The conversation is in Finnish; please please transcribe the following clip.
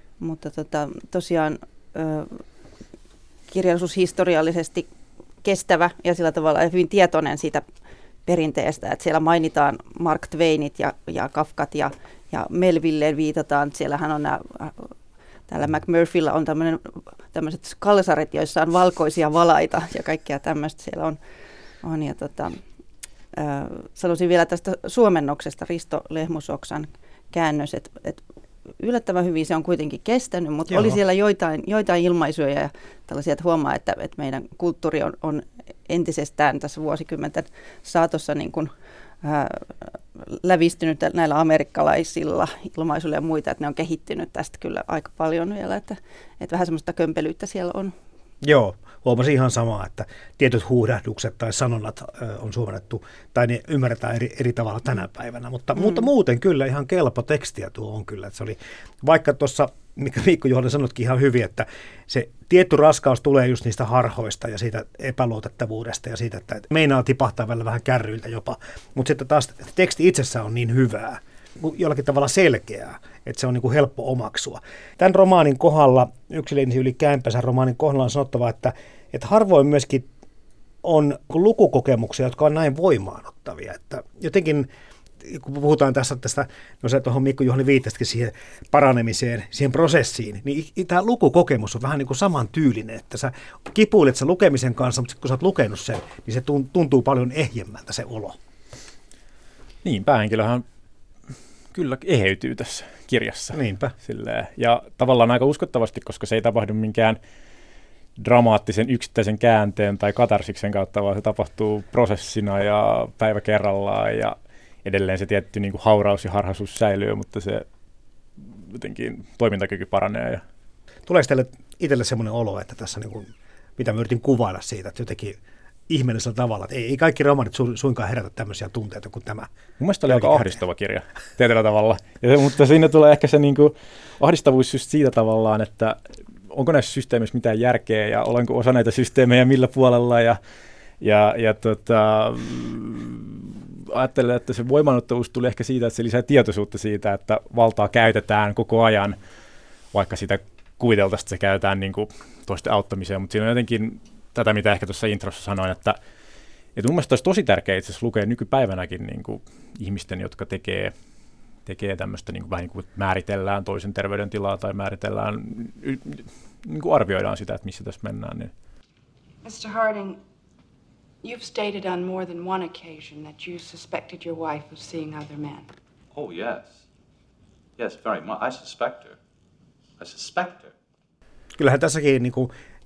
mutta tota, tosiaan ö, kirjallisuus historiallisesti kestävä ja sillä tavalla hyvin tietoinen siitä perinteestä, että siellä mainitaan Mark Twainit ja, ja Kafkat ja, ja Melvilleen viitataan. Siellähän on nämä täällä McMurphyllä on tämmöiset kalsarit, joissa on valkoisia valaita ja kaikkea tämmöistä siellä on. on ja tota, äh, sanoisin vielä tästä suomennoksesta Risto Lehmusoksan käännös, että et yllättävän hyvin se on kuitenkin kestänyt, mutta Joo. oli siellä joitain, joitain ilmaisuja ja tällaisia, että huomaa, että, että meidän kulttuuri on, on entisestään tässä vuosikymmenten saatossa niin kuin, lävistynyt näillä amerikkalaisilla ilmaisuilla ja muita, että ne on kehittynyt tästä kyllä aika paljon vielä, että, että vähän semmoista kömpelyyttä siellä on. Joo, huomasin ihan samaa, että tietyt huudahdukset tai sanonnat on suomennettu, tai ne ymmärretään eri, eri tavalla tänä päivänä, mutta, mm. mutta muuten kyllä ihan kelpo tekstiä tuo on kyllä. Että se oli, vaikka tuossa mikä Mikko Juhani sanotkin ihan hyvin, että se tietty raskaus tulee just niistä harhoista ja siitä epäluotettavuudesta ja siitä, että meinaa tipahtaa välillä vähän kärryiltä jopa. Mutta sitten taas teksti itsessään on niin hyvää, jollakin tavalla selkeää, että se on niin kuin helppo omaksua. Tämän romaanin kohdalla, yksilöllinen yli käänpänsä romaanin kohdalla on sanottava, että, että harvoin myöskin on lukukokemuksia, jotka on näin voimaanottavia. Että jotenkin kun puhutaan tässä tästä, no se tuohon Mikko Juhani viittasikin siihen paranemiseen, siihen prosessiin, niin tämä lukukokemus on vähän niin kuin saman tyylinen, että sä kipuilet sen lukemisen kanssa, mutta kun sä oot lukenut sen, niin se tuntuu paljon ehjemmältä se olo. Niin, päähenkilöhän kyllä eheytyy tässä kirjassa. Niinpä. Silleen. Ja tavallaan aika uskottavasti, koska se ei tapahdu minkään dramaattisen yksittäisen käänteen tai katarsiksen kautta, vaan se tapahtuu prosessina ja päivä kerrallaan ja edelleen se tietty niin kuin hauraus ja harhaisuus säilyy, mutta se jotenkin toimintakyky paranee. Ja... Tuleeko teille itselle semmoinen olo, että tässä, niin kuin, mitä mä yritin kuvailla siitä, että jotenkin ihmeellisellä tavalla. Että ei, ei kaikki romanit su, suinkaan herätä tämmöisiä tunteita kuin tämä. Mun mielestä oli aika ahdistava kirja tietyllä tavalla. Ja, mutta siinä tulee ehkä se niin kuin, ahdistavuus just siitä tavallaan, että onko näissä systeemeissä mitään järkeä ja olenko osa näitä systeemejä millä puolella ja, ja, ja tota, ajattelen, että se voimannuttavuus tuli ehkä siitä, että se lisää tietoisuutta siitä, että valtaa käytetään koko ajan, vaikka sitä kuviteltaisiin, että se käytetään niin kuin toisten auttamiseen, mutta siinä on jotenkin tätä, mitä ehkä tuossa introssa sanoin, että et mun mielestä olisi tosi tärkeää itse asiassa lukea nykypäivänäkin niin kuin ihmisten, jotka tekee, tekee tämmöistä niin kuin, vähän niin kuin määritellään toisen terveydentilaa tai määritellään, niin kuin arvioidaan sitä, että missä tässä mennään. Niin. Mr. Harding, you've stated on more than one occasion that you suspected your wife of seeing other men. Oh, yes. Yes, very much. I suspect her. I suspect her. Kyllähän tässäkin niin kuin,